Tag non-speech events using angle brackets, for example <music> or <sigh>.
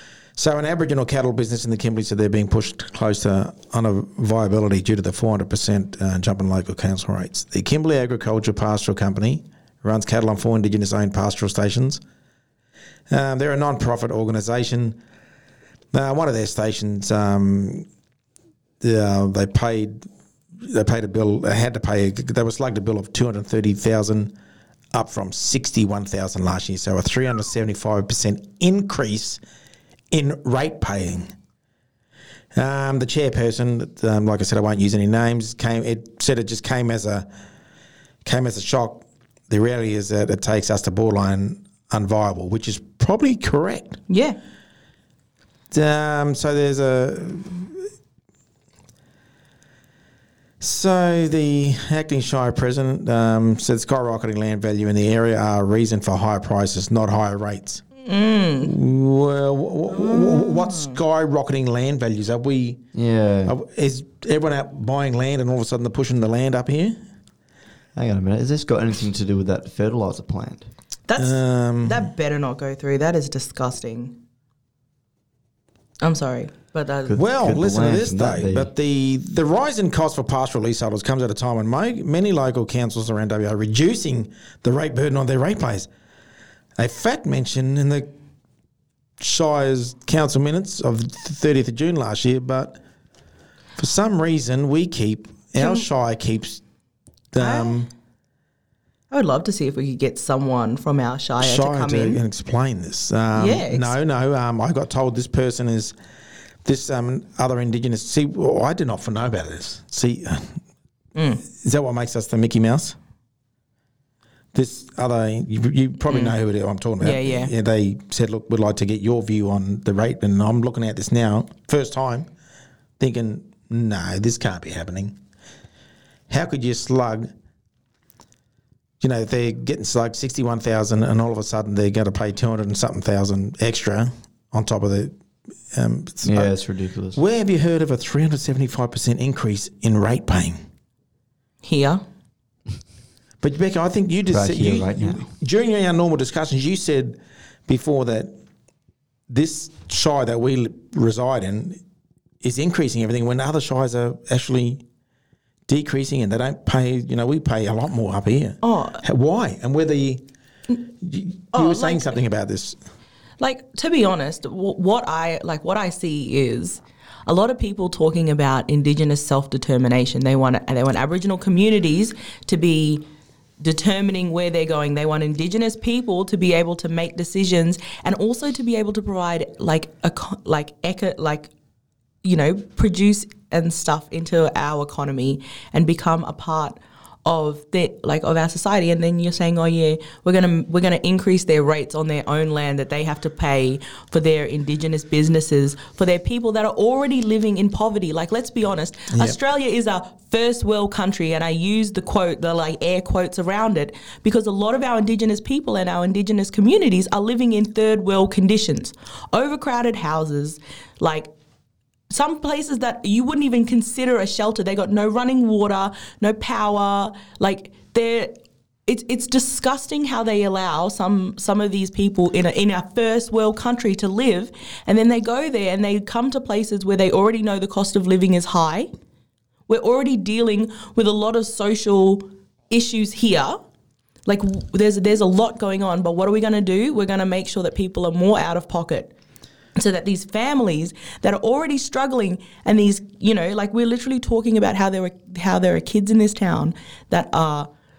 So an Aboriginal cattle business in the Kimberley said they're being pushed close to unviability due to the 400% uh, jump in local council rates. The Kimberley Agriculture Pastoral Company runs cattle on four Indigenous-owned pastoral stations. Um, they're a non-profit organisation. Uh, one of their stations, um, uh, they paid they paid a bill. They had to pay. They were slugged a bill of two hundred thirty thousand, up from sixty one thousand last year. So a three hundred seventy five percent increase in rate paying. Um, the chairperson, um, like I said, I won't use any names. Came it said it just came as a came as a shock. The reality is that it takes us to borderline unviable, which is probably correct. yeah Um, so there's a. So the acting shire president um, said skyrocketing land value in the area are a reason for higher prices, not higher rates. Well, wh- wh- wh- what's skyrocketing land values? Are we? Yeah. Are, is everyone out buying land and all of a sudden they're pushing the land up here? Hang on a minute. Has this got anything to do with that fertilizer plant? that's Um, that better not go through that is disgusting i'm sorry but uh, that, Good. Well, Could the listen to land this from that though. be- But the the rise in cost for pastoral leaseholders comes at a time when mo- many local councils around WA are reducing the rate burden on their ratepayers. A fat mention in the Shire's council minutes of the 30th of June last year, but for some reason we keep our Shire keeps um, i would love to see if we could get someone from our shire, to Shire come to in and explain this. Um, Yeah, ex- no, no. Um, I got told this person is this um, other Indigenous. See, <laughs> well, I did not know about this. See, Is that what makes us the Mickey Mouse? This other, you, you probably know who it is I'm talking about. Mm. Yeah, yeah. They said, look, we'd like to get your view on the rate. And I'm looking at this now, first time, thinking, no, this can't be happening. How could you slug, you know, if they're getting slugged 61,000 and all of a sudden they're going to pay 200 and something thousand extra on top of the. Um, Yeah, it's ridiculous. where have you heard of a 375% increase in rate paying? Here. But Becca, I think you just Right said, here, you, right now. during our normal discussions, you said before that this shire that we li- reside in is increasing everything when other shires are actually decreasing and they don't pay, you know, we pay a lot more up here. Oh. H- Why? And whether you, you, you Oh, were saying like- something about this. Like to be honest, w- what I like what I see is a lot of people talking about indigenous self-determination. They want they want Aboriginal communities to be determining where they're going. They want indigenous people to be able to make decisions and also to be able to provide like a co- like eco, like you know, produce and stuff into our economy and become a part of the like of our society. And then you're saying, oh yeah, we're gonna we're gonna increase their rates on their own land that they have to pay for their indigenous businesses for their people that are already living in poverty. Like let's be honest, Australia is a first world country, and I use the quote the like air quotes around it because a lot of our indigenous people and our indigenous communities are living in third world conditions, overcrowded houses, like some places that you wouldn't even consider a shelter. They got no running water, no power. Like they're it's it's disgusting how they allow some some of these people in a in our first world country to live, and then they go there and they come to places where they already know the cost of living is high. We're already dealing with a lot of social issues here. Like w- there's there's a lot going on, but what are we going to do? We're going to make sure that people are more out of pocket so that these families that are already struggling and these you know like we're literally talking about how there were how there are kids in this town that are